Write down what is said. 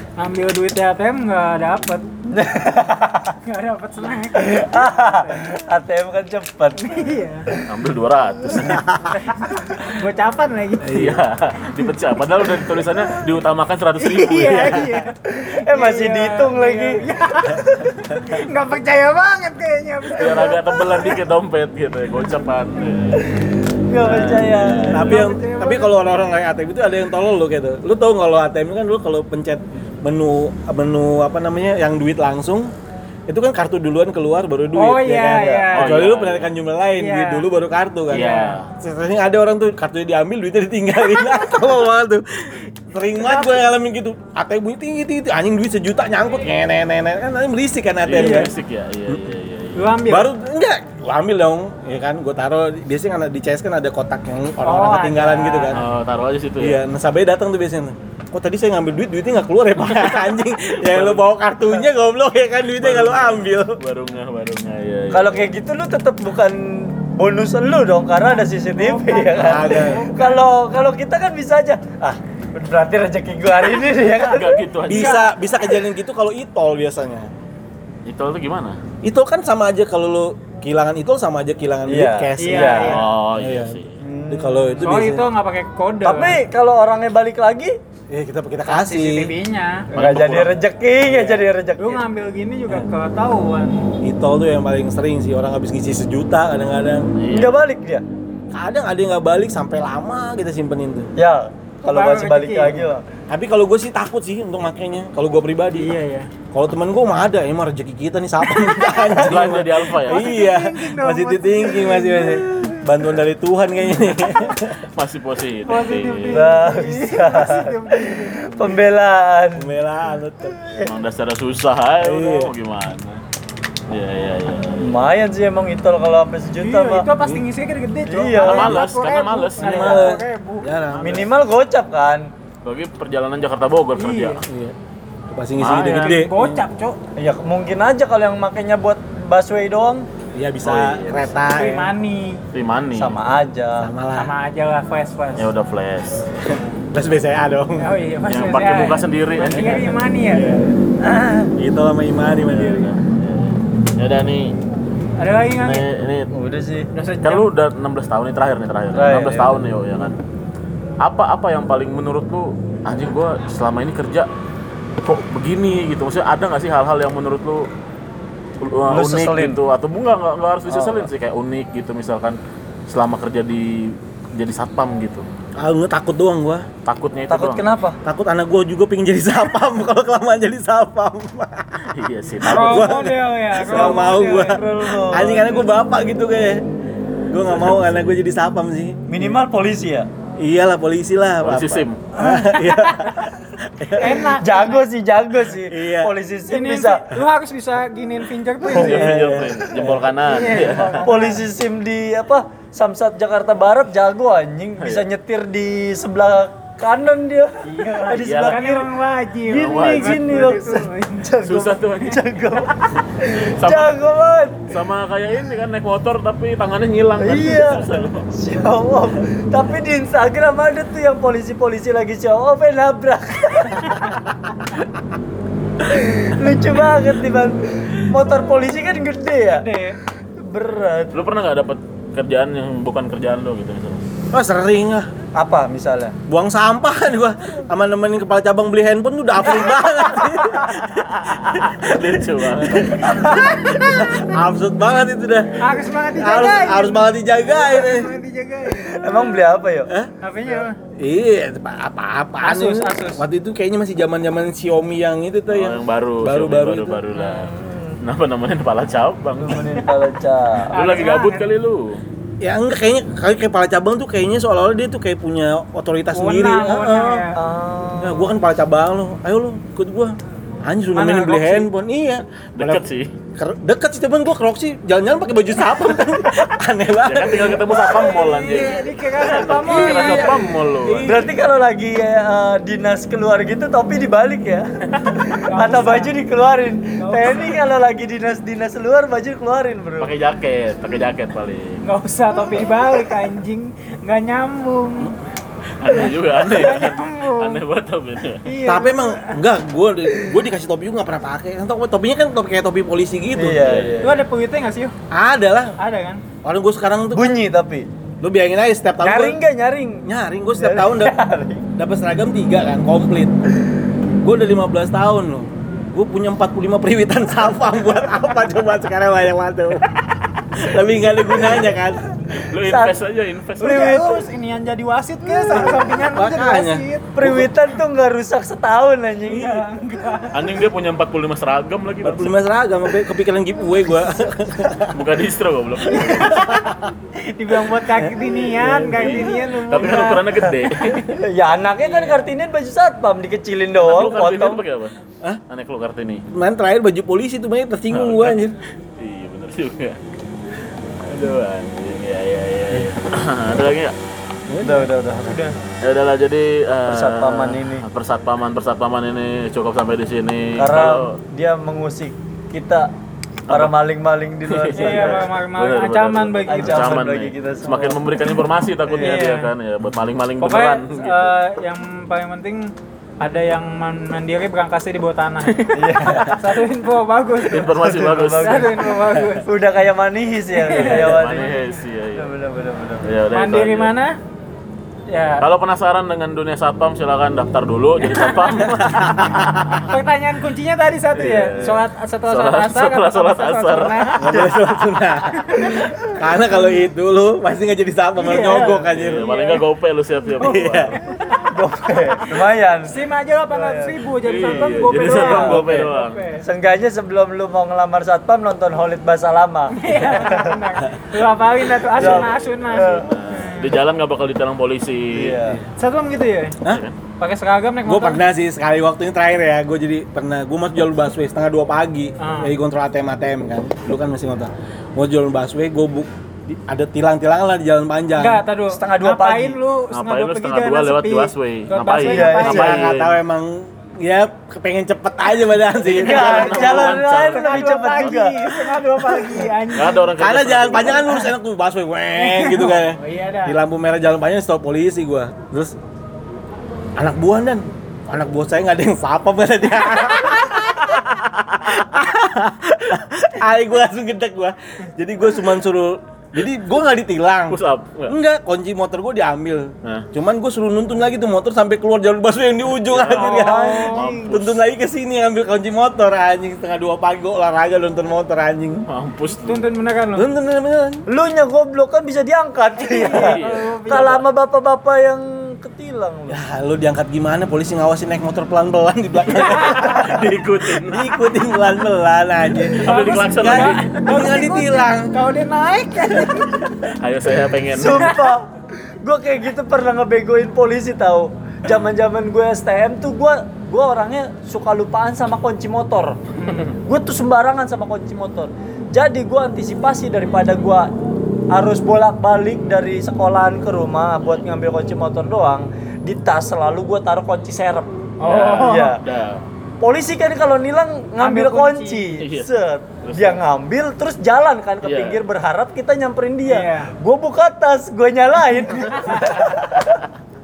Ambil duit di ATM nggak dapet. Nggak dapet snack. ATM kan cepet. Iya. Ambil 200. Gocapan lagi. Iya, dipecah. Padahal udah tulisannya diutamakan 100 ribu Iya, ya. iya. Eh masih Iya, dihitung iya. lagi. Nggak percaya banget kayaknya. abis itu. Biar agak tebelan dikit dompet gitu ya, gocepan. Iya, Gak percaya. Nah, Tapi yang tapi kalau orang-orang kayak ATM itu ada yang tolol loh gitu. Lu tau kalau ATM kan dulu kalau pencet menu menu apa namanya yang duit langsung itu kan kartu duluan keluar baru duit Oh, ya iya, kan? iya. Kecuali Oh, lu iya. penarikan jumlah lain, Iya. duit dulu baru kartu kan. Iya. Sering ada orang tuh kartunya diambil duitnya ditinggalin Tolol banget tuh Sering banget gue ngalamin gitu ATM bunyi tinggi tinggi anjing duit sejuta nyangkut nenek nenek kan nanti berisik kan ATM Iya, kan fisik ya. Iya, iya, iya. iya. Lu ambil. baru enggak gue ambil dong ya kan gue taruh biasanya kan ada- di CS kan ada kotak yang orang-orang Oh, ketinggalan ada. gitu kan Oh, taruh aja situ iya ya. nasabahnya datang tuh biasanya kok tadi saya ngambil duit duitnya nggak keluar ya pak anjing ya lo bawa kartunya goblok ya kan duitnya nggak lo ambil Warungnya, warungnya ya. ya. Kalau kayak gitu lu tetap bukan bonus lu dong karena ada CCTV ya kan. Ada. Kalau kalau kita kan bisa aja. Ah, berarti rezeki gua hari ini nih, ya kan. enggak gitu aja. bisa bisa kejadian gitu kalau itol biasanya Itu tuh gimana? Itu kan sama aja kalau lu kehilangan itu sama aja kehilangan duit Iya. cash. Iya, kan? iya. Oh, iya Iya. sih. Jadi Kalau itu Soalnya biasanya- itu nggak pakai kode. Tapi kalau orangnya balik lagi Iya, kita kita kasih. CCTV-nya. nggak jadi rezeki, nggak jadi rezeki. Lu ngambil gini juga ketahuan. Itol tuh yang paling sering sih orang habis ngisi sejuta kadang-kadang. Iya. Nggak balik dia. Kadang ada yang nggak balik sampai lama kita simpenin tuh. Ya, kalau Baru masih balik rezeki. lagi lah. Tapi kalau gue sih takut sih untuk makainya. Kalau gue pribadi. Iya ya. Kalau temen gue mah ada, emang rezeki kita nih siapa nih anjing. Setelah jadi alpha ya? Iya, thinking dong, positive thinking masih masih. Bantuan dari Tuhan kayaknya. nih. Masih positif. Positif sih. thinking. Bagus. Pembelaan. Pembelaan betul. Emang dasarnya susah aja udah Iya. mau gimana. Iya iya iya. Lumayan sih emang itol kalau sampai sejuta, Iya, itu Pak. pasti ngisinya kan gede, Cok. Iya. Ada yang Males, 40.000, karena males. ada yang Males. 40.000. Jarang. Minimal gocap kan? Bagi perjalanan Jakarta Bogor kerja. Iya. Iya. Pasti ngisi gede-gede. Iya. Gocap, Cok. Ya mungkin aja kalau yang makainya buat busway doang Iya bisa Oh, iya. kereta. ya. Free money. Priman nih. sama aja. Sama lah. Sama aja lah, fast fast. Ya udah flash. Plus BCA dong. Oh iya, fast Yang fast pakai ya. muka sendiri, Pakai anjing. Free money ya. Itu Gitu sama Imani Iya, mandiri. Ya udah nih. Ada lagi nggak? Ini, ini Oh, Udah sih. Udah sejam. kan lu udah 16 tahun nih terakhir nih terakhir. Terakhir, 16 iya. tahun nih yo ya kan. Apa apa yang paling menurut lu anjing gua selama ini kerja kok begini gitu. Maksudnya ada nggak sih hal-hal yang menurut lu uh, Lu unik seselin. gitu atau enggak nggak nggak harus diseselin Oh. sih kayak unik gitu misalkan selama kerja di jadi satpam gitu. Ah, gua takut doang gua. Takutnya itu Takut doang. kenapa? Takut anak gua juga pengen jadi sapam kalau kelamaan jadi sapam. iya sih, Role takut. model ya. Gak role mau model gua. ya. Anjing karena gua bapak gitu kayak. Gua nggak mau karena gua jadi sapam sih. Minimal polisi ya. Iyalah polisi lah. Polisi apa. SIM. Hah, Iya. Enak. Jago sih, jago sih. Iya. Polisi sim Ini bisa. lu harus bisa giniin Iya, fingerprint ya. fingerprint, jempol kanan. Iya. Iya. Polisi sim di apa? Samsat Jakarta Barat jago anjing bisa nyetir di sebelah kanan dia. Iya, di sebelah Kan kiri. orang wajib. Gini wajib. gini Betul, loh. betul. Jago. Susah tuh anjing. Jago. Sama, Jago banget. sama kayak ini kan naik motor tapi tangannya ngilang kan. Iya. Susah lu. Show off. Tapi di Instagram ada tuh yang polisi-polisi lagi show off eh nabrak. Lucu banget nih Bang. Motor polisi kan gede ya. Gede ya. Berat. Lu pernah nggak dapat kerjaan yang bukan kerjaan lu gitu misalnya? Oh sering lah. Apa misalnya? buang sampah kan gua sama nemenin kepala cabang beli handphone tuh udah absurd banget Lucu banget. absurd banget itu dah Harus banget harus dijagain. harus banget dijagain eh. Harus banget dijagain. Emang beli apa ya? Hah? HP-nya apa? iya apa apa Asus, Asus. waktu itu kayaknya masih zaman zaman Xiaomi yang itu tuh Oh, ya. yang, yang baru, baru Xiaomi baru, baru, itu. baru lah. Kenapa namanya kepala cabang? Nemenin kalau cap. Lu lagi gabut kali lu. ya enggak kayaknya kayak kepala cabang tuh kayaknya seolah-olah dia tuh kayak punya otoritas sendiri Wewenang, wewenang Heeh. ya. Nah, gua kan kepala cabang lo ayo lo ikut gua anjir suruh Mana, nemenin beli Roxy? handphone iya Deket sih. Ker- deket sih temen gua ke Roxy jalan-jalan pakai baju sapam aneh Ya kan banget tinggal ketemu satpam mall anjing. Iya, dikira satpam mall. Kira satpam mall lu. Ah. Berarti kalau lagi eh, dinas keluar gitu topi dibalik ya. Atau baju dikeluarin. TNI kalau lagi dinas-dinas luar baju keluarin, Bro. Pakai jaket, pakai jaket paling. Nggak usah topi dibalik anjing, nggak nyambung. Aneh juga, aneh. Aneh banget tapi. Iya. Tapi emang enggak, gue gue dikasih topi juga nggak pernah pakai. Kan topi- topinya kan topi kayak topi polisi gitu. Iya, iya. lu ada peluitnya nggak sih? Yu? Ada lah. Ada kan? Orang gue sekarang tuh, Bunyi tapi. lu bayangin aja setiap tahun. Nyaring gua- nggak nyaring? Nyaring, gue setiap tahun dapat Nyaring. dapat seragam tiga kan, komplit. Gue udah 15 tahun loh. Gue punya 45 periwitan sapam buat apa coba sekarang banyak banget. tuh. Tapi nggak ada gunanya kan. Lu invest aja, invest. Lu aja. kayak lu inian jadi wasit kan? Sampingan lu jadi Makanya. wasit. Periwitan tuh nggak rusak setahun anjing. Iya. Anjing dia punya 45 seragam lagi. 45 seragam sampai kepikiran giveaway gue. Buka distro goblok. Dibilang buat kaki tinian, kaki tinian lu. Tapi kan ukurannya gede. ya anaknya kan kartinin baju satpam dikecilin Anak lu doang, kartini potong. itu pakai apa? Ah, Hah? Anak lu kartini. Kemarin terakhir baju polisi tuh banyak tersinggung Nah, gue kan. anjir. Iya bener juga. Aduh anjing. Ya ya ya. ya. Ada lagi nggak? Udah, udah, udah. Ya udahlah jadi eh, Persatpaman ini. Persatpaman persatpaman ini cukup sampai di sini. Karena Kalau- dia mengusik kita para maling-maling di luar sana. Iya, Pak, Mak- Mak. Bener, bener. ancaman bagi kita. Ancaman Ancaman bagi nih. kita semua. Semakin memberikan informasi takutnya Iya. dia kan ya buat maling-maling Pokoknya beneran gitu. eh, yang paling penting ada yang man- mandiri berangkasnya di bawah tanah. Satu info bagus. Informasi bagus. Satu info bagus. Udah kayak manihis ya, udah kayak manihis. Iya, Manis, iya, iya. Bener, bener, bener. Ya, udah, itu Mandiri aja. mana? Ya, Kalau penasaran dengan dunia satpam silahkan daftar dulu jadi satpam. pertanyaan kuncinya tadi satu Iya. ya. Sholat setelah sholat Sholat- asar setelah atau sholat setelah asar. sunnah? Nggak boleh sholat sunnah. Karena kalau itu lu pasti nggak jadi sapam, malah Iya. nyogok anjir. Iya, Paling nggak gope lu siap-siap. keluar. Gope. Lumayan. SIM aja lo 800 ribu, jadi Iya, satpam iya, gope jadi doang. satpam gope Gope. doang. Seenggaknya sebelum lu mau ngelamar satpam nonton Holid Bahasa Lama. Iya, benar. Lu apalin dah tuh, asun, Iya. asun, asun. Di jalan nggak bakal diterang polisi. Iya. Satpam gitu ya? Hah? Pakai seragam naik Gue motor? pernah sih sekali waktu ini terakhir ya, gue jadi pernah gue masuk jalur busway setengah dua pagi, Ah. jadi kontrol ATM ATM kan, lu kan masih motor. Gue jalur busway, gue buk di- ada tilang-tilang lah di jalan panjang. Enggak, tadi Setengah dua Ngapain pagi. lu Ngapain lu pagi setengah jalan dua lewat sepi? busway? Lewat Ngapain? busway Iya, Apa ngapain? nggak tahu emang ya pengen cepet aja badan sih. Enggak, Iya, jalan lain Setengah lebih dua cepat pagi, juga. Setengah dua pagi, anjing. Nggak ada orang gitu. Karena kerja jalan setengah panjang kan lurus enak tuh busway, weng gitu kan. ya. Oh, iya dah. Di lampu merah jalan panjang stop polisi gue. Terus anak buah dan anak buah saya nggak ada yang sapa kata dia. Ayo gue langsung gedek gue. Jadi gue cuma suruh. Jadi gue nggak ditilang. Push up? Nggak. Enggak, kunci motor gue diambil. Nah. Cuman gue suruh nuntun lagi tuh motor sampai keluar jalur busway yang di ujung anjir kan. mampus. Tuntun lagi ke sini ambil kunci motor anjing setengah dua pagi gue olahraga nuntun motor anjing. Mampus lu. Tuntun beneran lu. Nuntun nuntun nuntun. Lu nya goblok kan bisa diangkat. Kalah sama bapak-bapak yang ketilang lu. Ya lu diangkat gimana polisi ngawasin naik motor pelan-pelan di belakang Diikutin. Diikutin pelan-pelan aja Sampai diklakson Nggak- lagi. nggak ditilang Kalau dia naik, Ayo saya pengen. Sumpah, gue kayak gitu pernah ngebegoin polisi tau. Zaman-zaman gue STM tuh gue gue orangnya suka lupaan sama kunci motor. Gue tuh sembarangan sama kunci motor. Jadi gue antisipasi daripada gue harus bolak-balik dari sekolahan ke rumah buat ngambil kunci motor doang. Di tas selalu gue taruh kunci serep. Oh. Iya. Dah. Polisi kan kalau nilang ngambil Ambil kunci, kunci. Iya. set. Dia ngambil terus jalan kan ke Iya. pinggir berharap kita nyamperin dia. Iya. Gue buka tas, gue nyalain.